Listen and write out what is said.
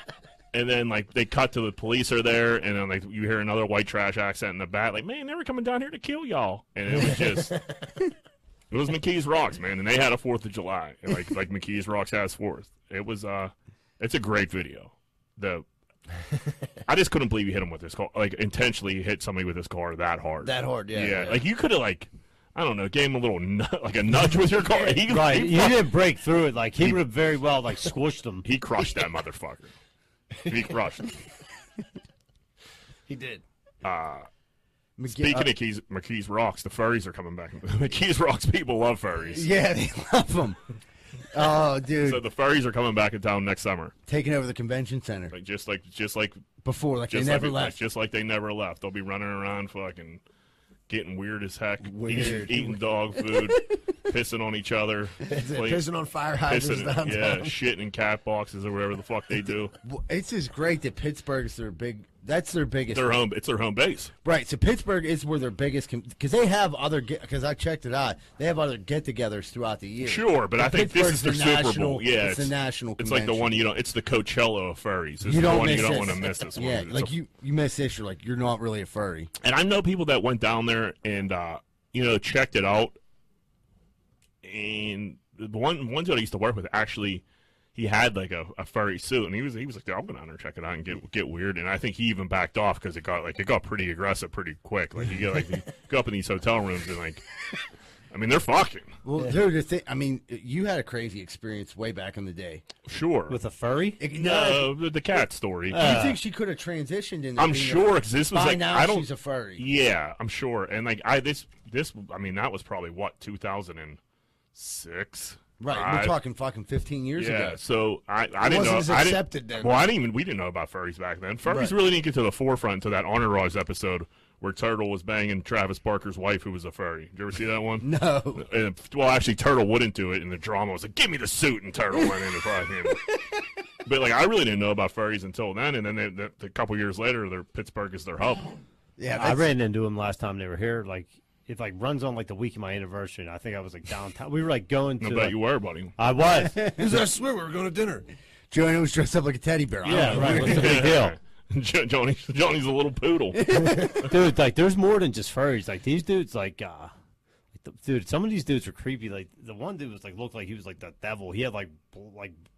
And then like they cut to the police are there, and then like you hear another white trash accent in the back, like man, they were coming down here to kill y'all, and it was just. It was McKees Rocks, man, and they had a Fourth of July, and, like like McKees Rocks has Fourth. It was uh, it's a great video. The I just couldn't believe he hit him with his car, like intentionally hit somebody with his car that hard. That hard, yeah. yeah, like you could have like, I don't know, gave him a little nu- like a nudge with your car. He, Right. he, You didn't break through it. Like he would have very well like squished them. he crushed that motherfucker. He crushed. him. he did. McGi- Speaking of Keys, McKees Rocks, the furries are coming back. McKees Rocks people love furries. uh, Yeah, they love them. Oh, dude, So the furries are coming back in town next summer. taking over the convention center Like just like just like before, like just they never like, left. like, just like they never left. They'll be running around fucking getting weird as heck. Weird. Eating, eating dog food, pissing on each other. That's it. play- Pissing on fire hydrants pissing- downtown. yeah, shitting in cat boxes or whatever the fuck they do. Well, it's just great that Pittsburgh's their big. That's their biggest. Their home it's their home base. Right, so Pittsburgh is where their biggest because they have other because I checked it out. They have other get-togethers throughout the year. Sure, but I think this is their Pittsburgh's the Super Bowl. national- Yeah, it's the national It's like the convention. one you don't. It's the Coachella of furries. It's you the don't one miss you don't this. want to miss this one. Yeah, It's like a you you miss this, you're like you're not really a furry. and I know people that went down there and uh, you know checked it out. And the one one dude I used to work with actually, he had like a, a furry suit, and he was he was like, "Dude, "I'll go down there and check it out and get get weird." And I think he even backed off because it got like it got pretty aggressive pretty quick. Like you get like you go up in these hotel rooms and like, I mean they're fucking Well, dude, the thing, I mean, you had a crazy experience way back in the day. sure. With a furry? It- no, the, the cat story. you think she could have transitioned into? I'm being a- sure 'cause this was Uh, by like now I don't. she's a furry. Yeah, I'm sure. And like I this this I mean that was probably what 2006. right, Five? we're talking fucking 15 years yeah. ago. So I I didn't wasn't know as I didn't- accepted then. Well, I didn't even we didn't know about furries back then. Furries Right. really didn't get to the forefront until that Honor Rise episode where Turtle was banging Travis Barker's wife who was a furry. Did you ever see that one? No, And, well, actually, Turtle wouldn't do it, and the drama was like, "Give me the suit," and Turtle went in and fucking. But like, I really didn't know about furries until then, and then they, the, the couple years later, their Pittsburgh is their hub. yeah, I that's- ran into him last time they were here. Like it like runs on like the week of my anniversary. And I think I was like downtown. We were like going to. I like- bet you were, buddy. I was. Because I swear we were going to dinner. Joanna was dressed up like a teddy bear. I don't yeah, know. right. What's the big deal, Jo- Johnny, Johnny's a little poodle. dude? Like there's more than just furries. Like these dudes, like. uh like the- Dude, some of these dudes are creepy. Like the one dude was like looked like he was like the devil. He had like bl- like